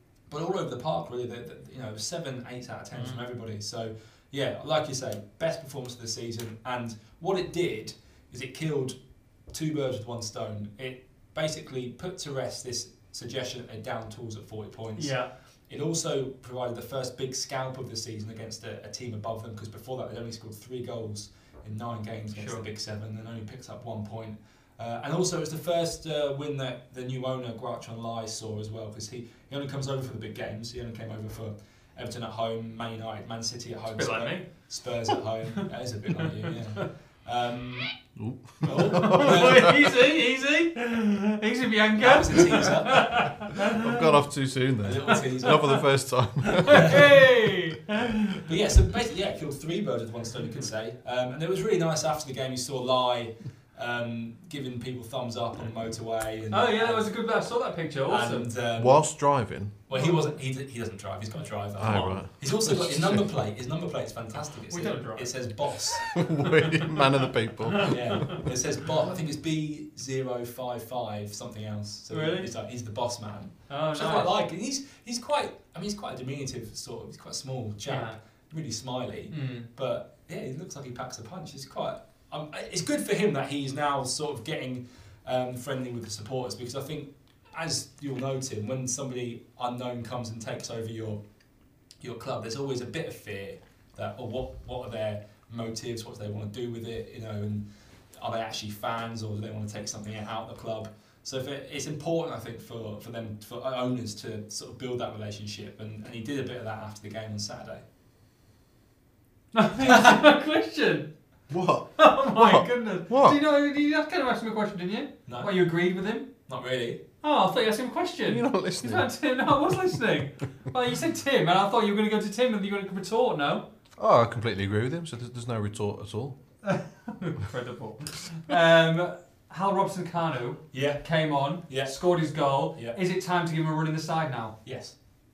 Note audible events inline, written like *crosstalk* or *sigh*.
but all over the park really. The, the- you know, seven, eight out of ten from Mm. everybody. So yeah, like you say, best performance of the season. And what it did is it killed two birds with one stone. It basically put to rest this suggestion that they're down tools at forty points. Yeah. It also provided the first big scalp of the season against a, a team above them because before that they'd only scored three goals in nine games against Sure. the Big Seven and only picked up one point. Uh, and also, it was the first uh, win that the new owner, Guarchon Lai, saw as well because he, he only comes over for the big games. He only came over for Everton at home, Man United, Man City It's at a home, bit Spurs- like me. Spurs *laughs* at home. that is a bit like you, yeah. Um, Ooh. *laughs* oh, easy, easy. Easy, that *laughs* Bianca. was a teaser. I've gone off too soon A there. little teaser. Not for the first time. hey! But yeah, so basically, yeah, killed three birds with one stone, you could say. Um, and it was really nice after the game. You saw Lai um, giving people thumbs up on the motorway. And, Oh, yeah, that was a good I saw that picture. Awesome. And, um, Whilst driving, Well, he wasn't. He, d- he doesn't drive. He's got a driver. Oh, Come on. right. He's also got his number plate. His number plate's fantastic. It We says, don't drive. It says boss. *laughs* we- man of the people. yeah. It says boss. I think it's B 55 something else. So Really? He's like he's the boss man. oh, Which I quite nice. like. And he's he's quite. I mean, he's quite a diminutive sort of. He's quite a small chap. Really smiley. Yeah. *laughs* Mm. But yeah, he looks like he packs a punch. It's quite. Um, it's good for him that he's now sort of getting um, friendly with the supporters because I think, as you'll know, Tim, when somebody unknown comes and takes over your your club, there's always a bit of fear that, oh, what what are their motives? What do they want to do with it? You know, and are they actually fans or do they want to take something out of the club? So if it, it's important, I think, for, for them, for owners to sort of build that relationship. And, and he did a bit of that after the game on Saturday. That's my question. What? Oh my What? goodness. What? Do you know? You just kind of asked him a question, didn't you? No, Well, you agreed with him. not really. Oh, I thought you asked him a question. You're not Is listening. that Tim? *laughs* No, I was listening. well, you said Tim, and I thought you were going to go to Tim and you were going to retort. No. Oh, I completely agree with him. So there's, there's no retort at all. Incredible. um, Hal Robson Kanu Yeah. came on, Yeah. scored his goal. Yeah. Is it time to give him a run in the side now? Yes.